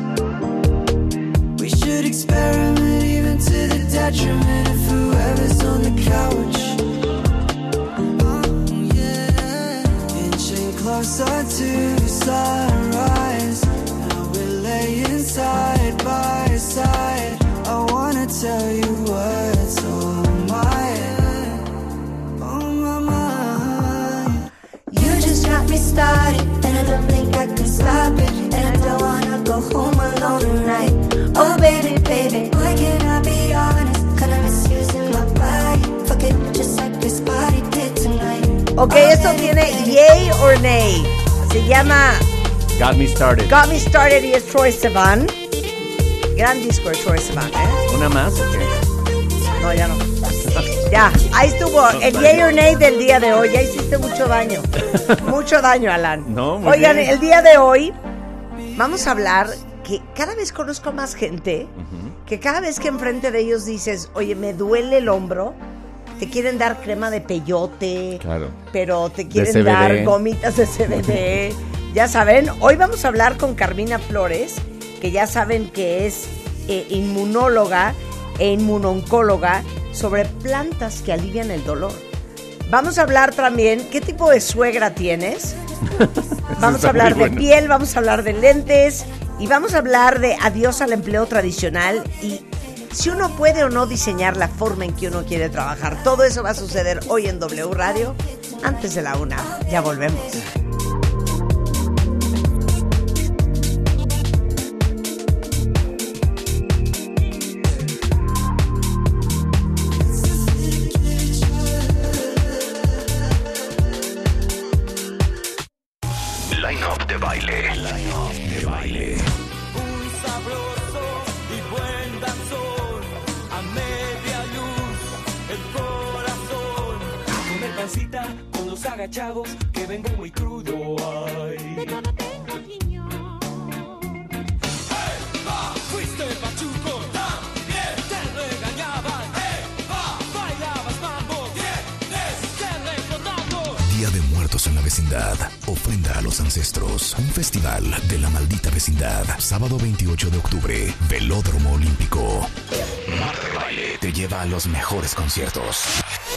We should experiment even to the detriment of whoever's on the couch. Oh, yeah. Inching closer to sunrise. Now we're laying side by side. I wanna tell you what's on my, on my mind. You just got me started, and I don't think I can stop it. And I don't wanna go home alone tonight. Oh, baby, baby, why can't I be honest? Kinda misusing my body, fuck it up just like this body did tonight. Oh, Ok, esto tiene yay or nay. Se llama Got me started. Got Me Started y es Troy Sivan. Gran disco de Troy Sivan, ¿eh? ¿Una más o qué? No, ya no. Ya, ahí estuvo el Yay or Nay del día de hoy. Ya hiciste mucho daño. Mucho daño, Alan. No, muy Oigan, bien. el día de hoy vamos a hablar que cada vez conozco a más gente que cada vez que enfrente de ellos dices, oye, me duele el hombro, te quieren dar crema de peyote, Claro. pero te De quieren CBD. dar gomitas de CBD. ya saben, hoy vamos a hablar con Carmina Flores, que ya saben que es eh, inmunóloga e inmunoncóloga, sobre plantas que alivian el dolor. Vamos a hablar también qué tipo de suegra tienes. Vamos a hablar de piel, vamos a hablar de lentes y vamos a hablar de adiós al empleo tradicional y si uno puede o no diseñar la forma en que uno quiere trabajar. Todo eso va a suceder hoy en W Radio antes de la una. Ya volvemos. Line up de baile. Line up de baile. sabroso y buen danzón a media luz el corazón comer pancita con los agachados que vengo muy crudo ay ¡Epa! fuiste pachuco también te regañaban ¡Epa! bailabas mambo tienes que recordarlo Día de Muertos en la Vecindad. Ofrenda a los ancestros. Un festival de la maldita vecindad. Sábado 28 de octubre. Velódromo Olímpico. Marta de Baile te lleva a los mejores conciertos.